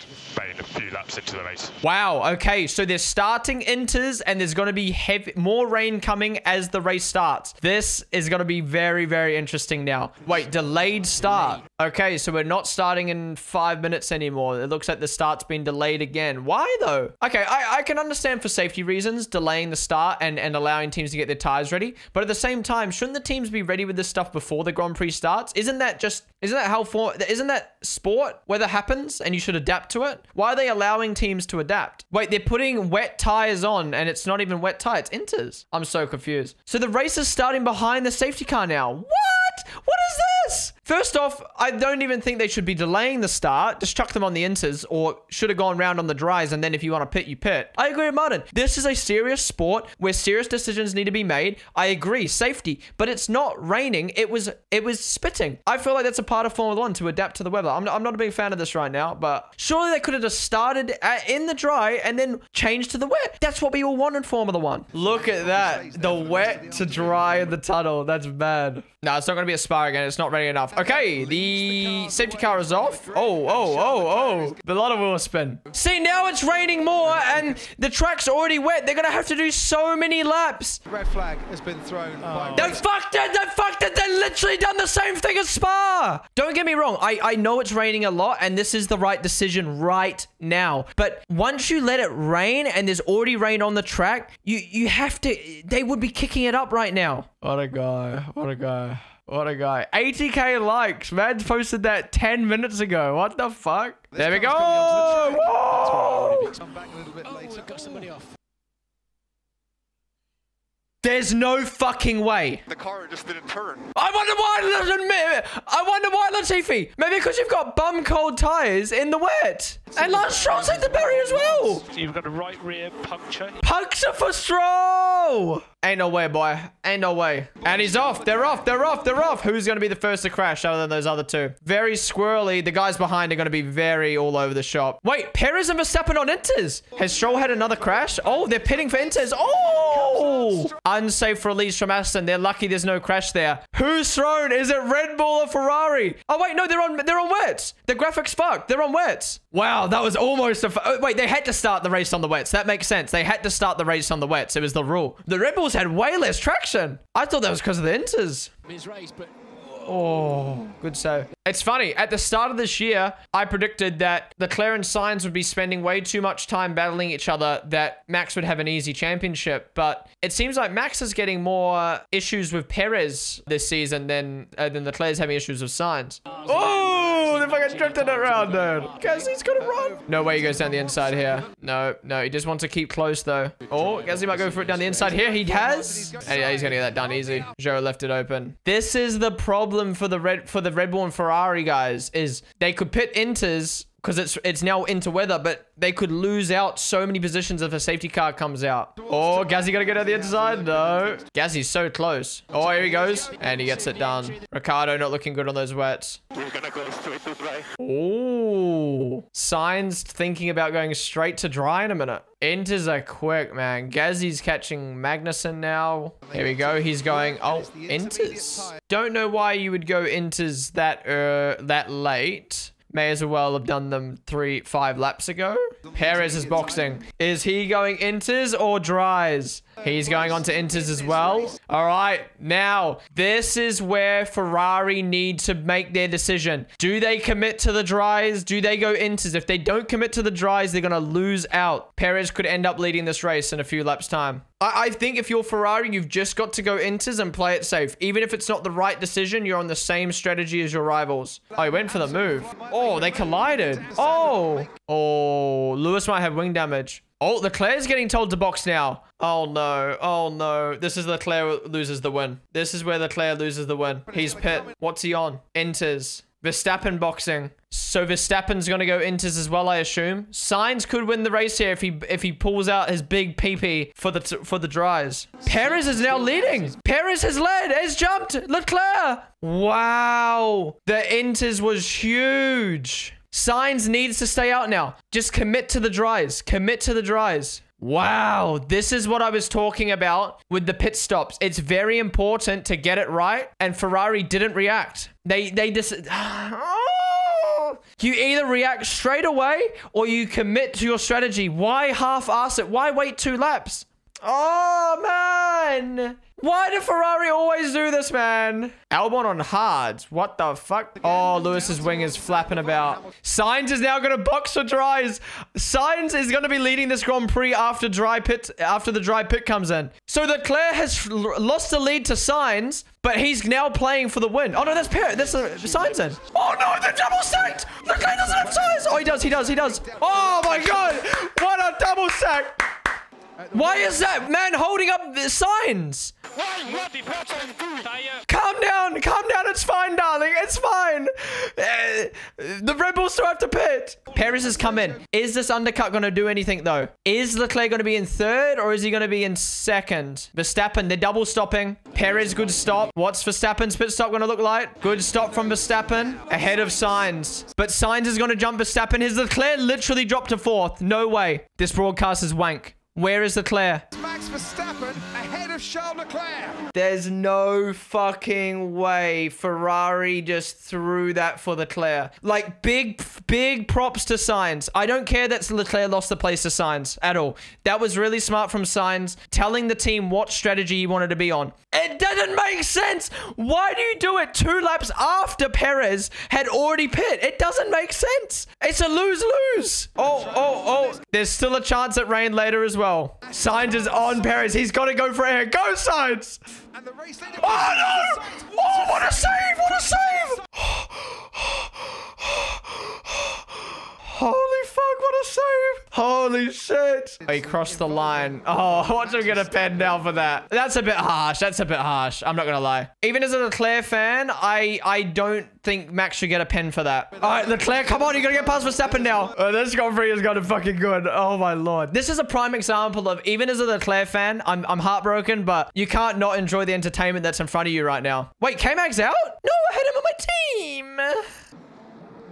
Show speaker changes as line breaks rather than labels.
A few laps into the race.
Wow. Okay. So there's starting inters and there's going to be heavy, more rain coming as the race starts. This is going to be very, very interesting now. Wait, delayed start. Okay. So we're not starting in five minutes anymore. It looks like the start's been delayed again. Why though? Okay. I, I can understand for safety reasons, delaying the start and, and allowing teams to get their tires ready. But at the same time, shouldn't the teams be ready with this stuff before the Grand Prix starts? Isn't that just, isn't that how for, isn't that sport Weather happens and you should adapt to it? Why are they allowing teams to adapt? Wait, they're putting wet tires on and it's not even wet tires. It's inters. I'm so confused. So the race is starting behind the safety car now. What? What is this? First off, I don't even think they should be delaying the start. Just chuck them on the inters or should have gone round on the dries and then if you want to pit, you pit. I agree with Martin. This is a serious sport where serious decisions need to be made. I agree, safety, but it's not raining. It was it was spitting. I feel like that's a part of Formula One to adapt to the weather. I'm not, I'm not a big fan of this right now, but surely they could have just started at, in the dry and then changed to the wet. That's what we all want in Formula One. Look at that. The wet to dry in the tunnel. That's bad. No, it's not going to be a Spa again. It's not ready enough. Off. Okay, the safety car is off. Oh, oh, oh, oh. The lot of wheel spin. See, now it's raining more and the track's already wet. They're going to have to do so many laps.
Red flag has been thrown by oh.
They fucked it. They fucked it. They literally done the same thing as Spa. Don't get me wrong. I, I know it's raining a lot and this is the right decision right now. But once you let it rain and there's already rain on the track, you, you have to... They would be kicking it up right now. What a guy. What a guy. What a guy. 80k likes. Man's posted that 10 minutes ago. What the fuck?
This
there we go.
car's coming onto the. That's where I
Whoa!
would Come back a little bit later.
Oh, got somebody off.
There's no fucking way.
The car just didn't turn.
I wonder why. I wonder why, Latifi. Maybe because you've got bum cold tires in the wet. And Lance Stroll's hit the barrier as well.
So you've got a right rear puncture.
Puncture for Stroll. Ain't no way, boy. Ain't no way. And he's off. They're off. They're off. They're off. Who's going to be the first to crash other than those other two? Very squirrely. The guys behind are going to be very all over the shop. Wait, Perez and Verstappen on Inters. Has Stroll had another crash? Oh, they're pitting for Inters. Oh! Unsafe release from Aston. They're lucky there's no crash there. Who's thrown? Is it Red Bull or Ferrari? Oh, wait, no, they're on they're on wets. The graphics fucked. They're on wets. Wow, that was almost a... Oh, wait, they had to start the race on the wets. That makes sense. They had to start the race on the wets. It was the rule. The Red Bulls had way less traction. I thought that was because of the Inters.
His race, but
Oh, good save. It's funny. At the start of this year, I predicted that Leclerc and Sainz would be spending way too much time battling each other, that Max would have an easy championship. But it seems like Max is getting more issues with Perez this season than uh, than Leclerc's having issues with Sainz. Oh, fucking drifted around, dude. Guys, he's gonna run. No way he goes down the inside here. No, no, he just wants to keep close though. Oh, guess he might go for it down the inside here. He has. Yeah, he's gonna get that done easy. Zhou left it open. This is the problem for the red for the Red Bull Ferrari guys is they could pit inters because it's it's now into weather, but they could lose out so many positions if a safety car comes out. Oh, Gasly gotta get out the inside. No, Gasly's so close. Oh, here he goes, and he gets it done. Ricciardo not looking good on those wets.
We're gonna go straight to dry.
Oh, Sainz thinking about going straight to dry in a minute. Inters are quick, man. Gasly's catching Magnussen now. Here we go. He's going. Oh, inters. Don't know why you would go inters that uh that late. May as well have done them three, five laps ago. Perez is boxing. Is he going inters or dries? He's going on to inters as well. All right, now this is where Ferrari need to make their decision. Do they commit to the dries? Do they go inters? If they don't commit to the dries, they're gonna lose out. Perez could end up leading this race in a few laps time. I, I think if you're Ferrari, you've just got to go inters and play it safe. Even if it's not the right decision, you're on the same strategy as your rivals. Oh, he went for the move. Oh, they collided. Oh. Oh, Lewis might have wing damage. Oh, Leclerc's getting told to box now. Oh no. Oh no. This is Leclerc loses the win. This is where Leclerc loses the win. He's pit. What's he on? Inters. Verstappen boxing. So Verstappen's gonna go inters as well, I assume. Sainz could win the race here if he if he pulls out his big PP for the for the dries. Perez is now leading. Perez has led. Has jumped. Leclerc. Wow. The inters was huge. Sainz needs to stay out now. Just commit to the dries. Commit to the dries. Wow, this is what I was talking about with the pit stops. It's very important to get it right, and Ferrari didn't react. They they just you either react straight away or you commit to your strategy. Why half-ass it? Why wait two laps? Oh man, why do Ferrari always do this, man? Albon on hards. What the fuck? Oh, Lewis's wing is flapping about. Sainz is now going to box for dries. Sainz is going to be leading this Grand Prix after dry pit after the dry pit comes in. So Leclerc has lost the lead to Sainz, but he's now playing for the win. Oh no, that's Perez. That's uh, Sainz in. Oh no, the double stacked. Leclerc doesn't have Sainz. Oh, he does. He does. He does. Oh my god, what a double stack. Why is that man holding up the signs? Calm down, calm down. It's fine, darling. It's fine. Uh, the Red still have to pit. Perez has come in. Is this undercut going to do anything, though? Is Leclerc going to be in third or is he going to be in second? Verstappen, they're double stopping. Perez, good stop. What's Verstappen's pit stop going to look like? Good stop from Verstappen. Ahead of Sainz. But Sainz is going to jump Verstappen. His Leclerc literally dropped to fourth. No way. This broadcast is wank. Where is Leclerc?
Max Verstappen ahead of Charles Leclerc.
There's no fucking way Ferrari just threw that for Leclerc. Like big, big props to Sainz. I don't care that Leclerc lost the place to Sainz at all. That was really smart from Sainz, telling the team what strategy he wanted to be on. It doesn't make sense. Why do you do it two laps after Perez had already pit? It doesn't make sense. It's a lose-lose. Oh, oh, oh. There's still a chance at rain later as well. Sainz is on Perez. He's got to go for air. Go, Sainz.
And the race leader.
Oh no! Oh, what a save! What a save! Holy what a save! Holy shit! He crossed the line. Oh, watch him get a pen now for that. That's a bit harsh. That's a bit harsh. I'm not gonna lie. Even as a Leclerc fan, I I don't think Max should get a pen for that. All right, Leclerc, come on, you gotta get past Verstappen now. Oh, this Grand Prix has gotten fucking good. Oh my lord. This is a prime example of even as a Leclerc fan, I'm I'm heartbroken, but you can't not enjoy the entertainment that's in front of you right now. Wait, K-Mag's out? No, I had him on my team.